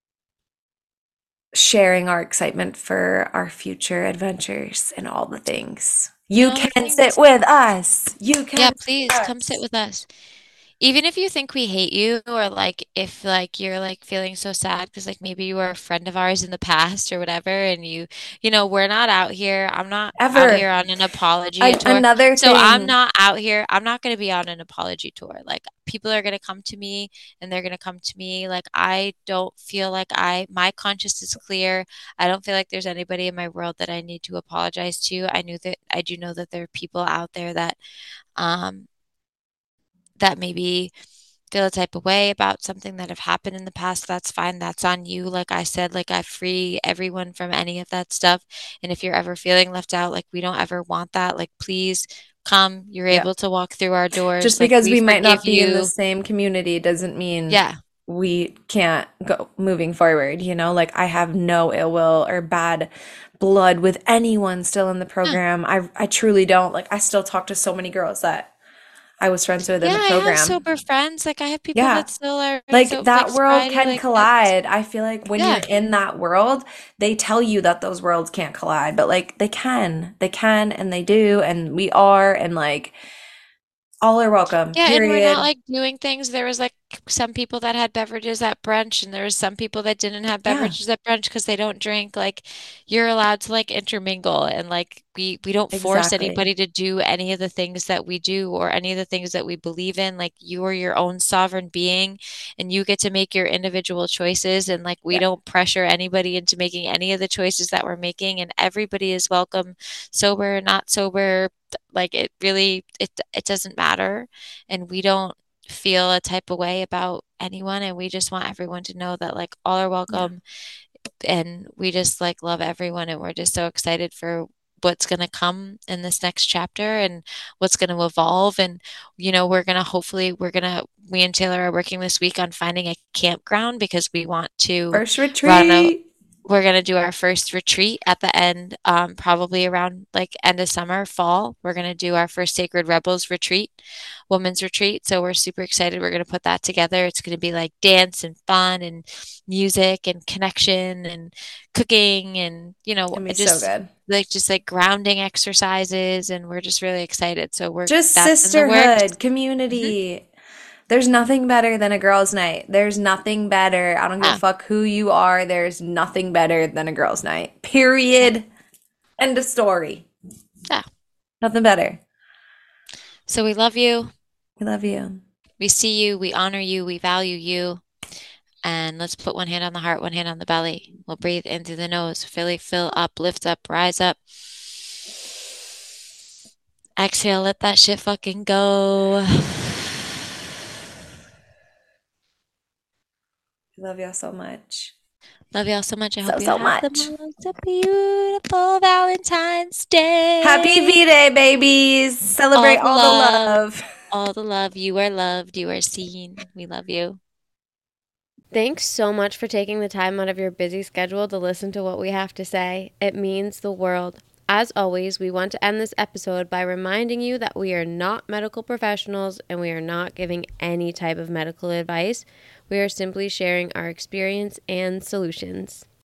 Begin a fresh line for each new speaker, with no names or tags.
sharing our excitement for our future adventures and all the things. You no, can sit with us. You can.
Yeah, please come sit with us even if you think we hate you or like if like you're like feeling so sad because like maybe you were a friend of ours in the past or whatever and you you know we're not out here i'm not ever. out here on an apology I, tour. another so thing. i'm not out here i'm not going to be on an apology tour. Like people are going to come to me and they're going to come to me. Like i don't feel like i my conscience is clear. I don't feel like there's anybody in my world that i need to apologize to. I knew that i do know that there are people out there that um that maybe feel a type of way about something that have happened in the past that's fine that's on you. Like i said like i free everyone from any of that stuff. And if you're ever feeling left out like we don't ever want that like please come you're yeah. able to walk through our doors.
Just like, because we, we might not be you. in the same community doesn't mean
yeah.
we can't go moving forward you know? Like i have no ill will or bad blood with anyone still in the hmm. program. I i truly don't. Like i still talk to so many girls that I was friends with in the program. I have
sober friends. Like I have people yeah. that still are
like so, that like, world can like collide. I feel like when yeah. you're in that world, they tell you that those worlds can't collide, but like they can, they can, and they do, and we are, and like all are welcome.
Yeah, period. and we're not like doing things. There was like some people that had beverages at brunch and there was some people that didn't have beverages yeah. at brunch because they don't drink like you're allowed to like intermingle and like we we don't force anybody to do any of the things that we do or any of the things that we believe in like you are your own sovereign being and you get to make your individual choices and like we yeah. don't pressure anybody into making any of the choices that we're making and everybody is welcome sober not sober like it really it it doesn't matter and we don't feel a type of way about anyone and we just want everyone to know that like all are welcome yeah. and we just like love everyone and we're just so excited for what's going to come in this next chapter and what's going to evolve and you know we're going to hopefully we're going to we and taylor are working this week on finding a campground because we want to
first retreat
we're going to do our first retreat at the end, um, probably around like end of summer, fall. We're going to do our first Sacred Rebels retreat, women's retreat. So we're super excited. We're going to put that together. It's going to be like dance and fun and music and connection and cooking and, you know, just so like just like grounding exercises. And we're just really excited. So we're
just sisterhood, community. Mm-hmm there's nothing better than a girls' night. There's nothing better. I don't give a ah. fuck who you are. There's nothing better than a girls' night. Period. End of story.
Yeah.
Nothing better.
So we love you.
We love you.
We see you. We honor you. We value you. And let's put one hand on the heart, one hand on the belly. We'll breathe in through the nose. Fill, fill up, lift up, rise up. Exhale, let that shit fucking go.
Love y'all so much.
Love y'all so much. I
so, hope you so have much. the
most beautiful Valentine's Day.
Happy V Day, babies. Celebrate all, all the love. love.
All the love. You are loved. You are seen. We love you.
Thanks so much for taking the time out of your busy schedule to listen to what we have to say. It means the world. As always, we want to end this episode by reminding you that we are not medical professionals and we are not giving any type of medical advice. We are simply sharing our experience and solutions.